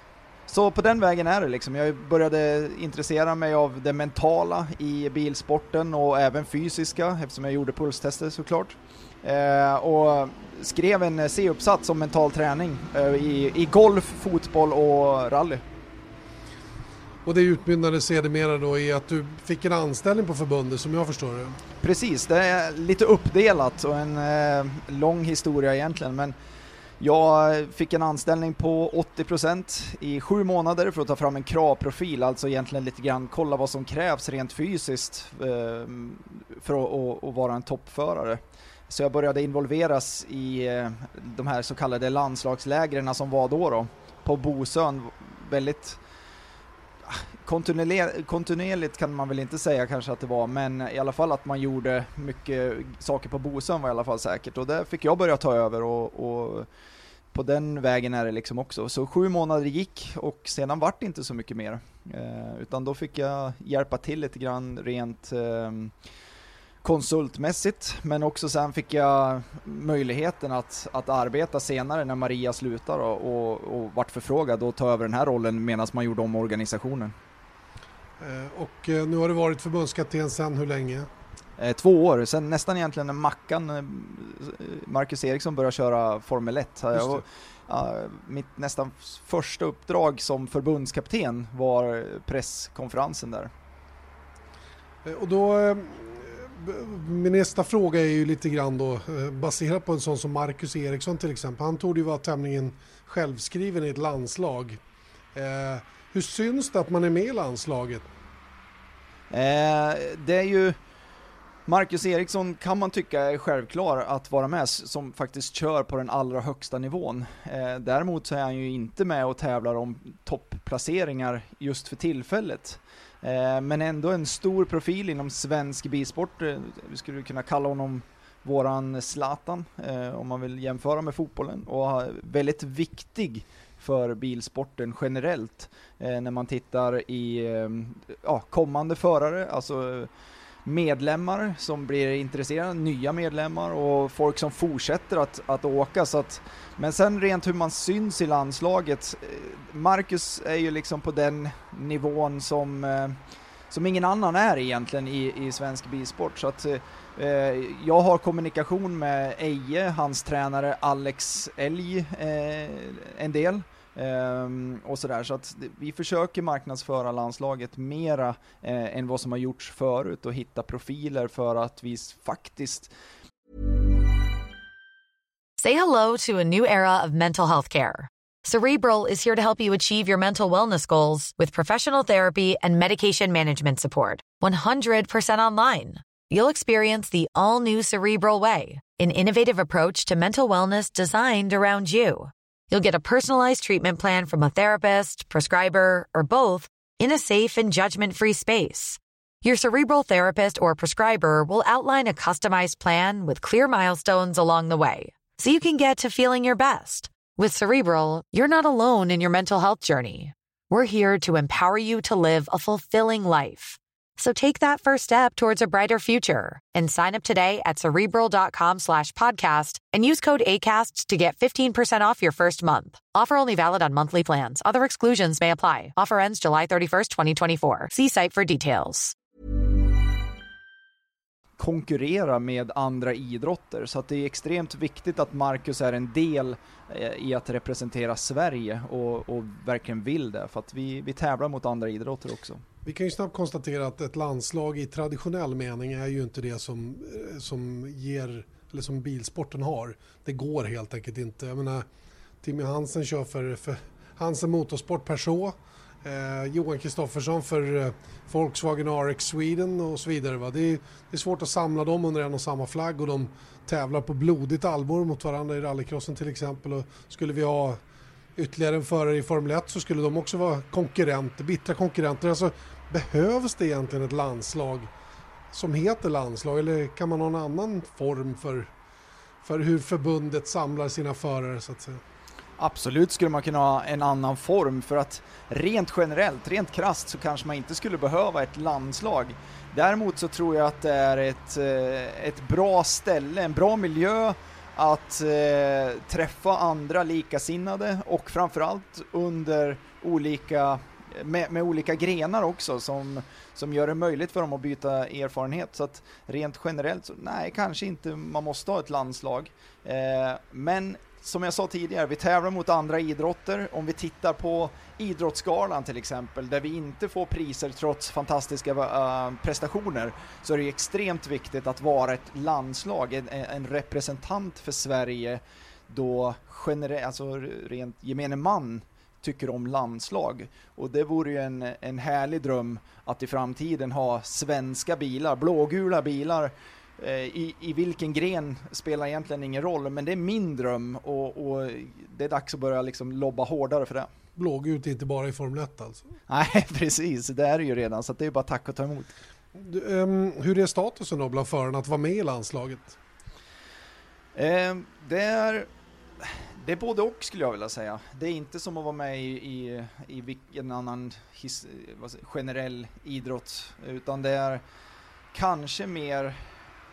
Så på den vägen är det liksom. Jag började intressera mig av det mentala i bilsporten och även fysiska eftersom jag gjorde pulstester såklart. Eh, och skrev en C-uppsats om mental träning eh, i, i golf, fotboll och rally. Och det utmynnade sedermera då i att du fick en anställning på förbundet som jag förstår det. Precis, det är lite uppdelat och en eh, lång historia egentligen men jag fick en anställning på 80% i sju månader för att ta fram en kravprofil, alltså egentligen lite grann kolla vad som krävs rent fysiskt eh, för att, vara en toppförare. Så jag började involveras i eh, de här så kallade landslagslägren som var då, då på Bosön. Väldigt ah, kontinuerligt, kontinuerligt kan man väl inte säga kanske att det var, men i alla fall att man gjorde mycket saker på Bosön var i alla fall säkert och där fick jag börja ta över och, och på den vägen är det liksom också. Så sju månader gick och sedan vart det inte så mycket mer. Eh, utan då fick jag hjälpa till lite grann rent eh, konsultmässigt, men också sen fick jag möjligheten att, att arbeta senare när Maria slutar och, och, och vart förfrågad och ta över den här rollen medan man gjorde om organisationen. Eh, och eh, nu har du varit förbundskapten sedan hur länge? Eh, två år, sen nästan egentligen när Mackan, eh, Marcus Eriksson började köra Formel 1. Just det. Jag, ja, mitt nästan första uppdrag som förbundskapten var presskonferensen där. Eh, Och då, eh, min nästa fråga är ju lite grann då eh, baserat på en sån som Marcus Eriksson till exempel. Han tog ju vara tämligen självskriven i ett landslag. Eh, hur syns det att man är med i landslaget? Eh, det är ju Marcus Eriksson kan man tycka är självklar att vara med som faktiskt kör på den allra högsta nivån. Eh, däremot så är han ju inte med och tävlar om topplaceringar just för tillfället. Eh, men ändå en stor profil inom svensk bilsport. Eh, vi skulle kunna kalla honom våran Zlatan eh, om man vill jämföra med fotbollen och väldigt viktig för bilsporten generellt eh, när man tittar i eh, ja, kommande förare, alltså medlemmar som blir intresserade, nya medlemmar och folk som fortsätter att, att åka. Så att, men sen rent hur man syns i landslaget, eh, Marcus är ju liksom på den nivån som, eh, som ingen annan är egentligen i, i svensk bilsport. Så att, eh, jag har kommunikation med Eje, hans tränare Alex Elg, en del. Ehm, och sådär, så att vi försöker marknadsföra landslaget mera eh, än vad som har gjorts förut och hitta profiler för att vi faktiskt Say hello to a new era of mental health care. Cerebral is here to help you achieve your mental wellness goals with professional therapy and medication management support. 100% online. You'll experience the all new Cerebral Way, an innovative approach to mental wellness designed around you. You'll get a personalized treatment plan from a therapist, prescriber, or both in a safe and judgment free space. Your Cerebral therapist or prescriber will outline a customized plan with clear milestones along the way so you can get to feeling your best. With Cerebral, you're not alone in your mental health journey. We're here to empower you to live a fulfilling life. So take that first step towards a brighter future and sign up today at cerebral.com slash podcast and use code ACAST to get 15% off your first month. Offer only valid on monthly plans. Other exclusions may apply. Offer ends July 31st, 2024. See site for details. konkurrera med andra idrotter. Så att det är extremt viktigt att Marcus är en del eh, i att representera Sverige och, och verkligen vill det. För att vi, vi tävlar mot andra idrotter också. Vi kan ju snabbt konstatera att ett landslag i traditionell mening är ju inte det som, eh, som ger, eller som bilsporten har. Det går helt enkelt inte. Jag menar, Timmy Hansen kör för, för Hansen Motorsport Peugeot. Eh, Johan Kristoffersson för eh, Volkswagen RX Sweden och så vidare. Va? Det, är, det är svårt att samla dem under en och samma flagg och de tävlar på blodigt allvar mot varandra i rallycrossen till exempel. Och skulle vi ha ytterligare en förare i Formel 1 så skulle de också vara konkurrenter, bittra konkurrenter. Alltså, behövs det egentligen ett landslag som heter landslag eller kan man ha en annan form för, för hur förbundet samlar sina förare så att säga. Absolut skulle man kunna ha en annan form för att rent generellt, rent krasst så kanske man inte skulle behöva ett landslag. Däremot så tror jag att det är ett, eh, ett bra ställe, en bra miljö att eh, träffa andra likasinnade och framförallt under olika med, med, olika grenar också som, som gör det möjligt för dem att byta erfarenhet. Så att rent generellt, så, nej, kanske inte man måste ha ett landslag. Eh, men som jag sa tidigare, vi tävlar mot andra idrotter. Om vi tittar på Idrottsgalan till exempel, där vi inte får priser trots fantastiska äh, prestationer, så är det extremt viktigt att vara ett landslag, en, en representant för Sverige, då generellt, alltså rent gemene man tycker om landslag. Och det vore ju en, en härlig dröm att i framtiden ha svenska bilar, blågula bilar Eh, I, I vilken gren spelar egentligen ingen roll, men det är min dröm och, och det är dags att börja liksom lobba hårdare för det. Blågult inte bara i Formel 1 alltså? Nej, precis. Det är det ju redan, så det är bara tack och ta emot. Du, um, hur är statusen då bland förarna att vara med i landslaget? Um, det är... Det är både och skulle jag vilja säga. Det är inte som att vara med i, i, i vilken annan his, generell idrott, utan det är kanske mer